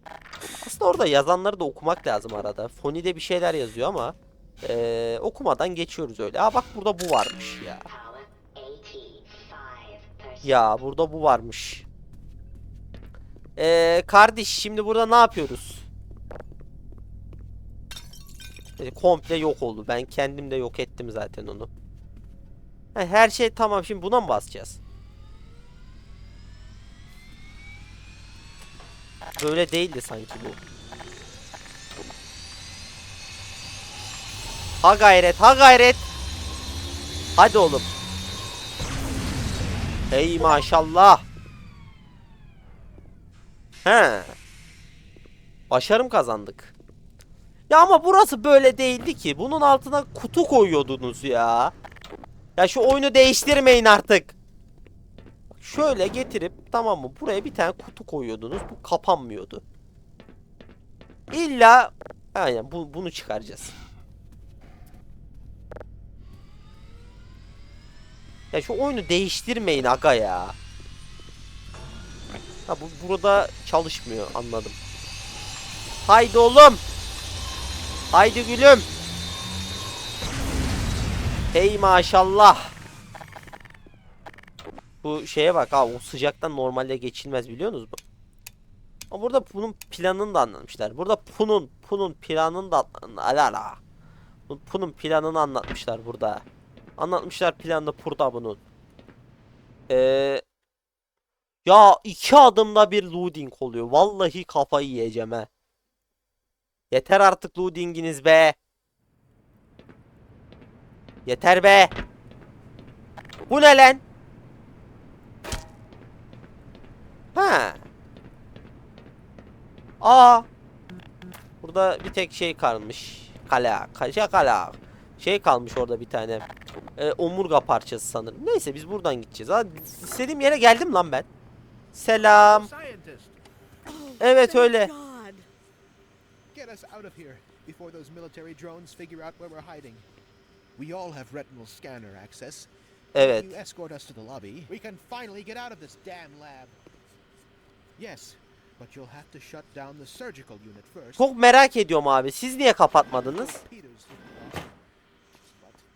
Aslında orada yazanları da okumak lazım arada. Foni'de bir şeyler yazıyor ama ee, okumadan geçiyoruz öyle. Aa bak burada bu varmış ya. Power 85%. Ya burada bu varmış. Ee, kardeş şimdi burada ne yapıyoruz? Ee, komple yok oldu. Ben kendim de yok ettim zaten onu. Her şey tamam. Şimdi buna mı basacağız? Böyle değildi sanki bu. Ha gayret, ha gayret. Hadi oğlum. Hey maşallah. He. Başarım kazandık. Ya ama burası böyle değildi ki. Bunun altına kutu koyuyordunuz ya. Ya şu oyunu değiştirmeyin artık. Şöyle getirip tamam mı buraya bir tane kutu koyuyordunuz. Bu kapanmıyordu. İlla aynen bu, bunu çıkaracağız. Ya şu oyunu değiştirmeyin aga ya. Ha bu burada çalışmıyor anladım. Haydi oğlum. Haydi gülüm. Hey maşallah. Bu şeye bak ha o sıcaktan normalde geçilmez biliyorsunuz mu? Ama burada bunun planını da anlatmışlar. Burada Pun'un Pun'un planını da alala. Pun'un planını anlatmışlar burada. Anlatmışlar planını burada bunun. Ee, ya iki adımda bir loading oluyor. Vallahi kafayı yiyeceğim he. Yeter artık loadinginiz be. Yeter be. Bu ne lan? Ha. Aa. Burada bir tek şey kalmış. Kala. Kaşa kala. Şey kalmış orada bir tane. Ee, omurga parçası sanırım. Neyse biz buradan gideceğiz. Ha, istediğim yere geldim lan ben. Selam. Evet öyle. God. get us out of here before those military drones figure out where we're hiding. We all have retinal scanner access. Evet. You escort us to the lobby, we can finally get out of this damn lab. Çok merak ediyorum abi. Siz niye kapatmadınız? Peters did that.